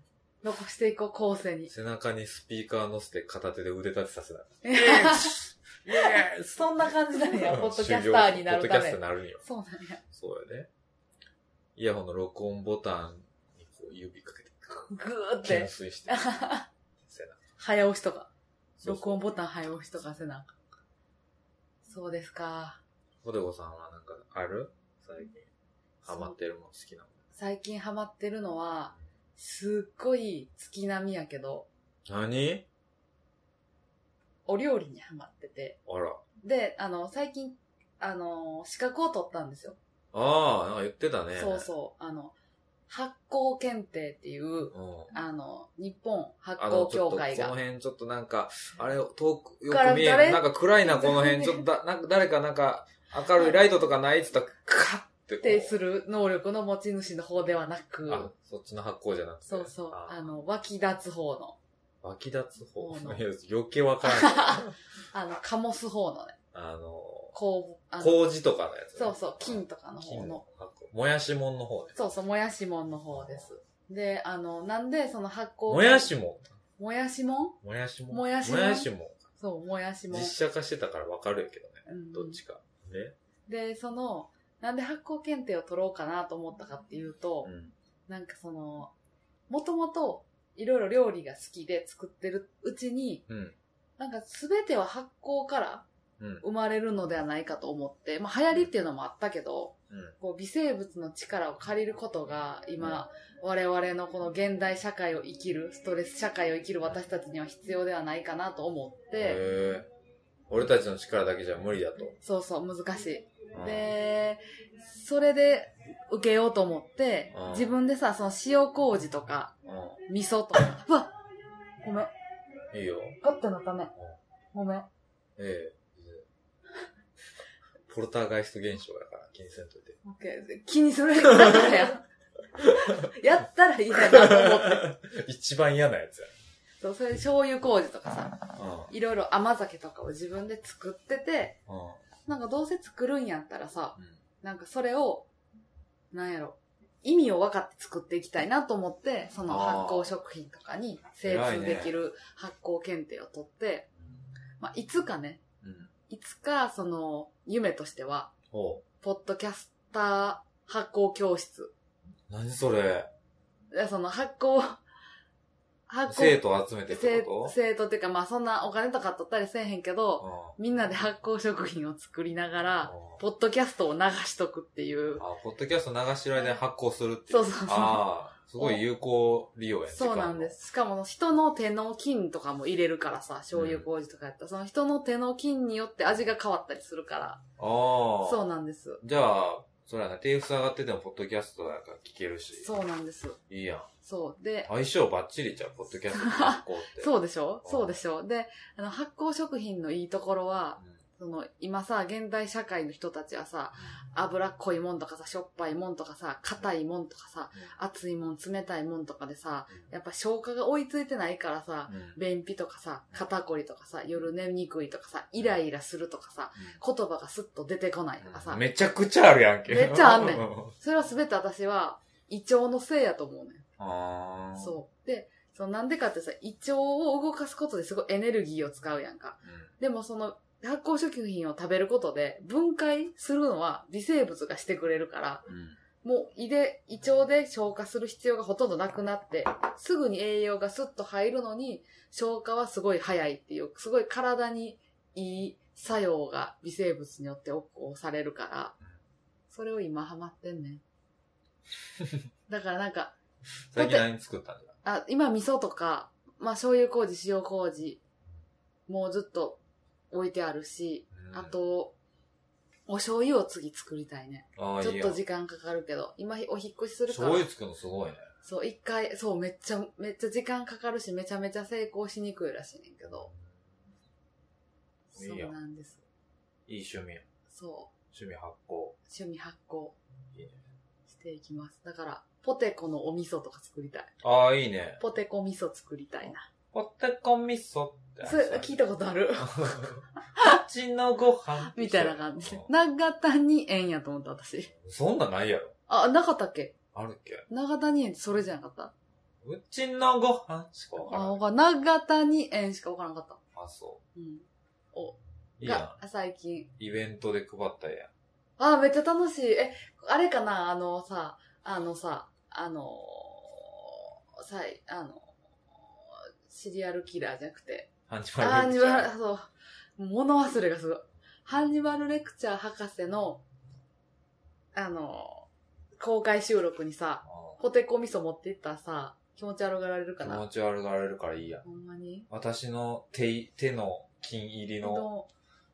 う。残していこう、後世に。背中にスピーカー乗せて片手で腕立てさせた。え そんな感じなんや、ポッドキャスターになるポッたドキャスター。めになるんよ。そうなんや。そうやね。イヤホンの録音ボタンにこう指かけて、ぐーっ懸て。 垂して。せな早押しとか。そう録そう音ボタン早押しとかせなあかん。そうですか。ほでこさんはなんかある最近。ハマってるもん好きなも最近ハマってるのは、すっごい月並みやけど、ん。何お料理にハマってて。あら。で、あの、最近、あの、資格を取ったんですよ。ああ、なんか言ってたね。そうそう。あの、発行検定っていう、うん。あの、日本発あの、行ちょっと、協こ会のが。辺ちょっとなんか、あれ、遠く、よからく見え誰る。なんか暗いな、この辺。 ちょっとだ、なんか誰かなんか、明るいライトとかないって言ったら、カッてこう。定する能力の持ち主の方ではなあく、、そっちの発行じゃなくて。そうそう、ああの、湧き立つ方の、湧き立つ方。そうなのいや余計わからない。 あの、醸す方のね、あの、こう、あの、麹とかのやつね。そうそう、金とかの方金のの、発酵。もやしもんの方ね。そうそう、もやしもんの方です。で、あの、なんでその発行、もやしももやしもん。んもやしもん。もやしもんもやしもん。そう、もやしもん実。写化してたからわかるやけどね。うんどっちか。ね。で、その、なんで発行検定を取ろうかなと思ったかっていうと、うん。なんかその、もともといろいろ料理が好きで作ってるうちに、うん。なんか全ては発酵からうん。生まれるのではないかと思って、まあ流行りっていうのもあったけど、うん。こう微生物の力を借りることが今、我々のこの現代社会を生きる、ストレス社会を生きる私たちには必要ではないかなと思って、へえ。俺たちの力だけじゃ無理だと。そうそう、難しい。うん、で、それで受けようと思ってうん、自分でさ、その塩麹とか、う味噌とか、うわごめん、ん。いいよ。ガッてなったね。ごめん。え え。ポルターガイスト現象だから気にせんといて。オッケー気にするだから や。やったらいいやなと思って。 一番嫌なやつや。そう、それで醤油麹とかさ、ういろいろ甘酒とかを自分で作ってて、ん。うん。なんかどうせ作るんやったらさ、うんなんかそれを、なんやろ、意味を分かって作っていきたいなと思って、そのあー発酵食品とかに精通できる発酵検定を取って、まあ、いつかね、うん。いつかその、夢としては、おうポッドキャスター発酵教室。何それいやその発酵、発生徒を集めてって生こと生徒っていうか、まあそんなお金とか取ったりせえへんけど、うんみんなで発酵食品を作りながら、うんポッドキャストを流しとくっていう。あ、ポッドキャスト流してる間に発行するってい。そううそうそう。ああ、すごい有効利用やそうなんで。す。しかも、人の手の菌とかも入れるからさ、醤油麹とかやったら、その人の手の菌によって味が変わったりするから。時間もああ。そうなんです。じゃあ、それはね、手塞がっててもポッドキャストなんか聞けるし。そうなんです。いいやん。そう。で、相性バッチリじゃん、ポッドキャスト の発行って。そうでしょうんそうでしょで、あの、発酵食品のいいところは、うん。その、今さ、現代社会の人たちはさ、脂っこいもんとかさ、しょっぱいもんとかさ、硬いもんとかさ、熱いもん、冷たいもんとかでさ、やっぱ消化が追いついてないからさ、うんうん便秘とかさ、肩こりとかさ、夜寝にくいとかさ、イライラするとかさ、言葉がスッと出てこないとかさ、めちゃくちゃあるやんけ。めっちゃあんねんうそれは全て私は胃腸のせいやと思うねん。 ああ。そう。で、そのなんでかってさ、胃腸を動かすことですごいエネルギーを使うやんか。うでもその発酵食品を食べることで分解するのは微生物がしてくれるから、ん。うん。もう胃で、胃腸で消化する必要がほとんどなくなって、すぐに栄養がスッと入るのに、消化はすごい早いっていう、すごい体にいい作用が微生物によって起こされるから、それを今ハマってんねん。だからなんか、最近何作ったんだあ、今味噌とか、まあ醤油麹、塩�øji、もうずっと置いてあるし、うんあと、お醤油を次作りたいね。ああ、ちょいいっやとん。時間かかるけど、今お引っ越しするか醤ら、油作るのすごいね。そう、一回、そう、めっちゃ、めっちゃ時間かかるし、めちゃめちゃ成功しにくいらしいねんけど、いいそやうなんです。いい趣味や。そ趣味発行。う、趣味発酵いいねしていきます。だから、ポテコのお味噌とか作りたい。ああ、いいね。ポテコ味噌作りたいな。ポテコ味噌ってって。それ聞いたこと ある。うちのご飯みたいな感じうん。長谷園やと思った、私。そんなんないやろ。あ、なかったっけあるっけ長谷園ってそれじゃなかったうちのご飯しかわからあ、ん。わかん長谷園しかわからなかった。あ、そうん。う。いいやが、最近。ん。イベントで配ったやん。あー、めっちゃ楽しい。え、あれかなあのさ、あのさ、あのー、さい、あのー、シリアルキラーじゃなくて、ハンチマルハンレニクチャーバル、そう、物忘れがすごい。ハンニバルレクチャー博士の、あのー、公開収録にさ、うポテコ味噌持っていったらさ、気持ち悪がられるかん気持なち悪がられるからいいやん。ほんまに私の手、手の金入りのの